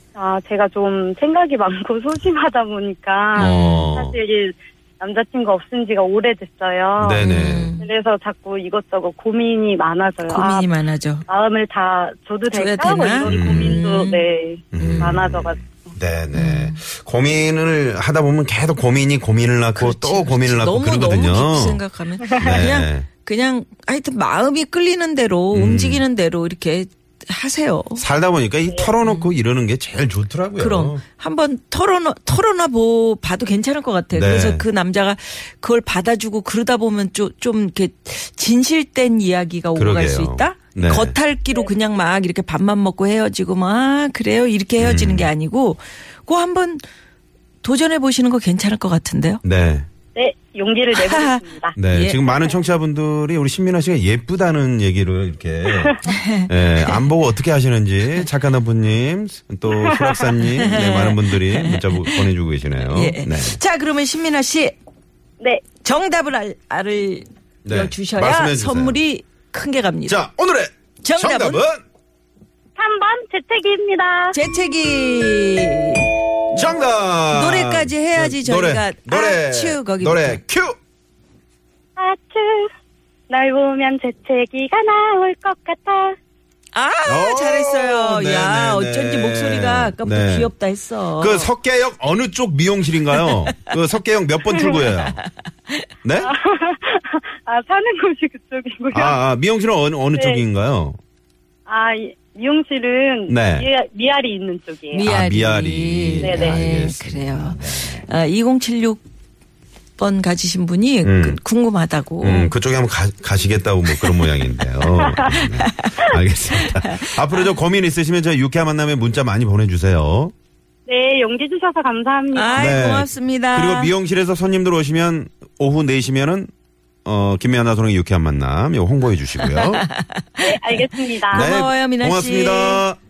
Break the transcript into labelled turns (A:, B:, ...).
A: 아, 제가 좀 생각이 많고 소심하다 보니까
B: 어.
A: 사실 남자친구 없은 지가
C: 아, 음.
A: 오래됐어요.
B: 네네.
A: 그래서 자꾸 이것저것 고민이 많아져요.
C: 고민이
A: 아,
C: 많아져.
A: 마음을 다 줘도
C: 줘야
A: 될까? 뭐
C: 되나?
A: 이런
B: 음.
A: 고민도 네
B: 음.
A: 많아져가지고.
B: 네네.
C: 음.
B: 고민을 하다 보면 계속 고민이 고민을 낳고 또 고민을 낳고
C: 너무
B: 그러거든요. 네.
C: 너무 깊이 생각하면 그러니까 그냥 그냥 하여튼 마음이 끌리는 대로 움직이는 대로 이렇게 하세요.
B: 살다 보니까 이 털어놓고 이러는 게 제일 좋더라고요.
C: 그럼 한번 털어놔 털어놔 보 봐도 괜찮을 것 같아요.
B: 네.
C: 그래서 그 남자가 그걸 받아주고 그러다 보면 좀, 좀 이렇게 진실된 이야기가 오고 갈 수
B: 그러게요.
C: 있다.
B: 네.
C: 겉핥기로 그냥 막 이렇게 밥만 먹고 헤어지고 막 아, 그래요 이렇게 헤어지는
B: 음.
C: 게 아니고 그 한번 도전해 보시는 거 괜찮을 것 같은데요.
B: 네.
A: 네, 용기를 내보겠습니다.
B: 네,
C: 예.
B: 지금 많은 청취자분들이 우리 신민아 씨가 예쁘다는 얘기를 이렇게 예, 안 보고 어떻게 하시는지 착한 아부님 또 수락사님 네, 많은 분들이 문자 보- 보내주고 계시네요.
C: 예.
B: 네.
C: 자 그러면 신민아 씨
A: 네,
C: 정답을 알, 알려
B: 네, 말씀해
C: 주셔야
B: 주세요.
C: 선물이 큰 게 갑니다.
B: 자 오늘의
C: 정답은?
B: 정답은,
A: 3번 재택입니다.
C: 재채기
B: 정답 그
C: 노래까지 해야지 저희가
B: 노래
C: 아츄 거기부터.
B: 노래 큐
A: 아츠, 날 보면 재채기가 나올 것 같아.
C: 아
B: 오,
C: 잘했어요.
B: 네,
C: 야
B: 네, 네.
C: 어쩐지 목소리가 아까부터
B: 네.
C: 귀엽다 했어.
B: 그 석계역 어느 쪽 미용실인가요? 그 석계역 몇 번 출구예요? 네?
A: 아, 사는 곳이 그쪽이고요. 아,
B: 아, 아 미용실은 어느, 어느
A: 네.
B: 쪽인가요?
A: 아, 이- 미용실은
B: 네.
A: 미- 미아리 있는 쪽이에요.
C: 미아리.
B: 아, 미아리.
C: 네,
A: 네네.
B: 알겠습니다.
C: 그래요. 아, 2076번 가지신 분이
B: 음.
C: 그- 궁금하다고.
B: 음, 그쪽에 한번 가, 가시겠다고 뭐 그런 모양인데요. 네. 알겠습니다. 앞으로 저 고민 있으시면 저 유쾌한 만남에 문자 많이 보내주세요.
A: 네, 용기 주셔서 감사합니다.
C: 아이,
B: 네.
C: 고맙습니다.
B: 그리고 미용실에서 손님들 오시면 오후 4시면은 어, 김미아나 소롱의 유쾌한 만남 이거 홍보해 주시고요.
A: 네, 알겠습니다.
B: 네,
C: 고마워요, 미나 씨.
B: 고맙습니다.